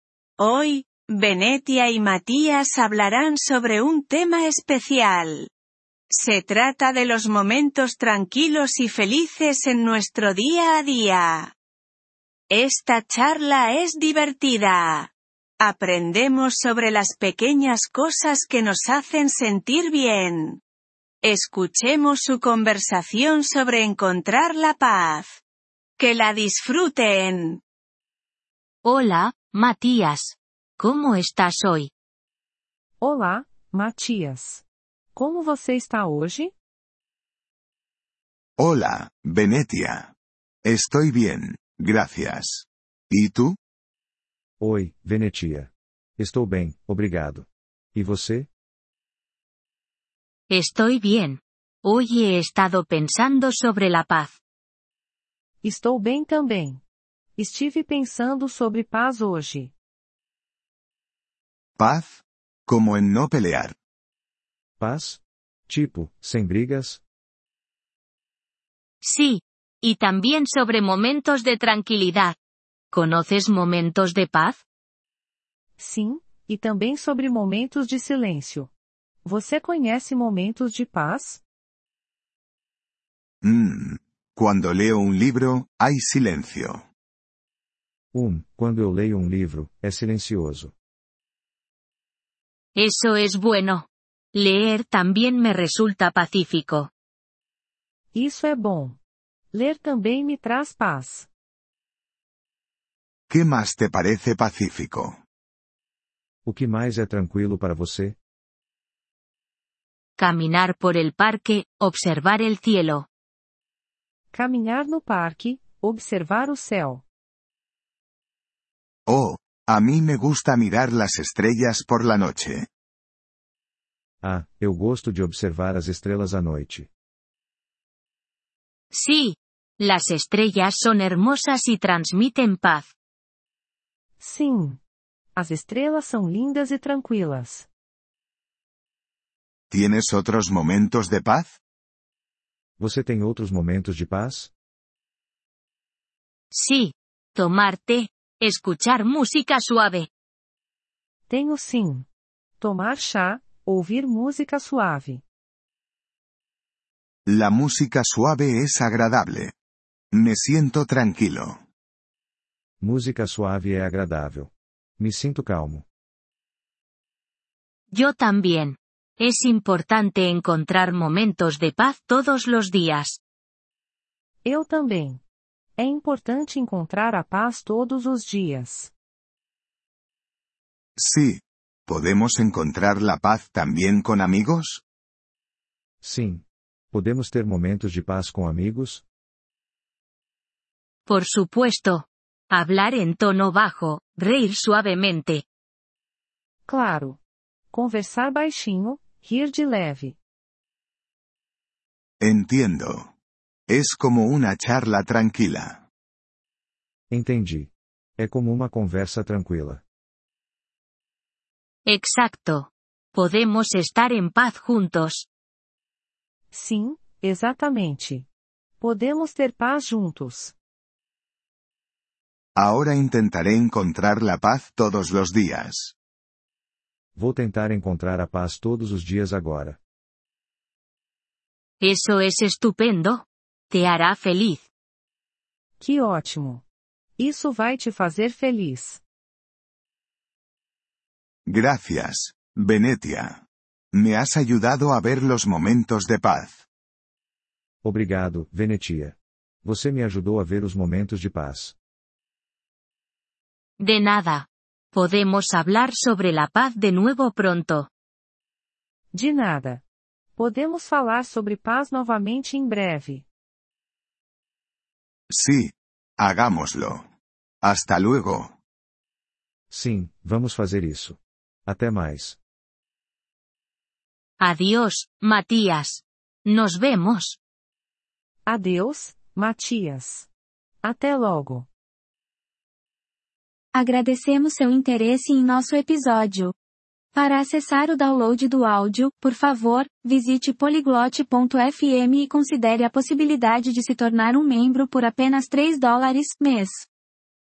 Hoy, Venetia y Matías hablarán sobre un tema especial. Se trata de los momentos tranquilos y felices en nuestro día a día. Esta charla es divertida. Aprendemos sobre las pequeñas cosas que nos hacen sentir bien. Escuchemos su conversación sobre encontrar la paz. Que la disfruten. Hola, Matías. ¿Cómo estás hoy? Olá, Matias. Como você está hoje? Hola, Venetia. Estoy bien, gracias. ¿Y tú? Oi, Venetia. Estou bem, obrigado. E você? Estoy bien. Hoy he estado pensando sobre la paz. Estou bem também. Estive pensando sobre paz hoje. Paz. Como en no pelear. Paz? Tipo, sem brigas? Sí. Y también sobre momentos de tranquilidad. ¿Conoces momentos de paz? Sim, e também sobre momentos de silêncio. Você conhece momentos de paz? Mm, Cuando leo un libro, hay silencio. Um, quando eu leio um livro, é silencioso. Eso es bueno. Leer también me resulta pacífico. Isso é bom. Ler também me traz paz. ¿Qué más te parece pacífico? O que mais é tranquilo para você? Caminar por el parque, observar el cielo. Caminhar no parque, observar o céu. Oh, a mí me gusta mirar las estrellas por la noche. Ah, eu gosto de observar as estrelas à noite. Sí. Las estrellas son hermosas y transmiten paz. Sim. As estrelas são lindas e tranquilas. ¿Tienes otros momentos de paz? Você tem outros momentos de paz? Sí. Tomar té, escuchar música suave. Tenho sim. Tomar chá, ouvir música suave. La música suave es agradable. Me siento tranquilo. Música suave é agradável. Me sinto calmo. Yo también. Es importante encontrar momentos de paz todos los días. Eu também. É importante encontrar a paz todos os dias. Sí. ¿Podemos encontrar la paz también con amigos? Sim. Podemos ter momentos de paz com amigos? Por supuesto. Hablar en tono bajo, reír suavemente. Claro. Conversar baixinho, rir de leve. Entiendo. Es como una charla tranquila. Entendi. É como uma conversa tranquila. Exacto. Podemos estar en paz juntos. Sim, exatamente. Podemos ter paz juntos. Ahora intentaré encontrar la paz todos los días. Vou tentar encontrar a paz todos os dias agora. Eso es estupendo. Te hará feliz. Que ótimo! Isso vai te fazer feliz. Gracias, Venetia. Me has ayudado a ver los momentos de paz. Obrigado, Venetia. Você me ajudou a ver os momentos de paz. De nada. Podemos hablar sobre la paz de nuevo pronto. De nada. Podemos falar sobre paz novamente em breve. Sí. Hagámoslo. Hasta luego. Sim, vamos fazer isso. Até mais. Adiós, Matías. Nos vemos. Adeus, Matias. Até logo. Agradecemos seu interesse em nosso episódio. Para acessar o download do áudio, por favor, visite poliglote.fm e considere a possibilidade de se tornar um membro por apenas 3 dólares mês.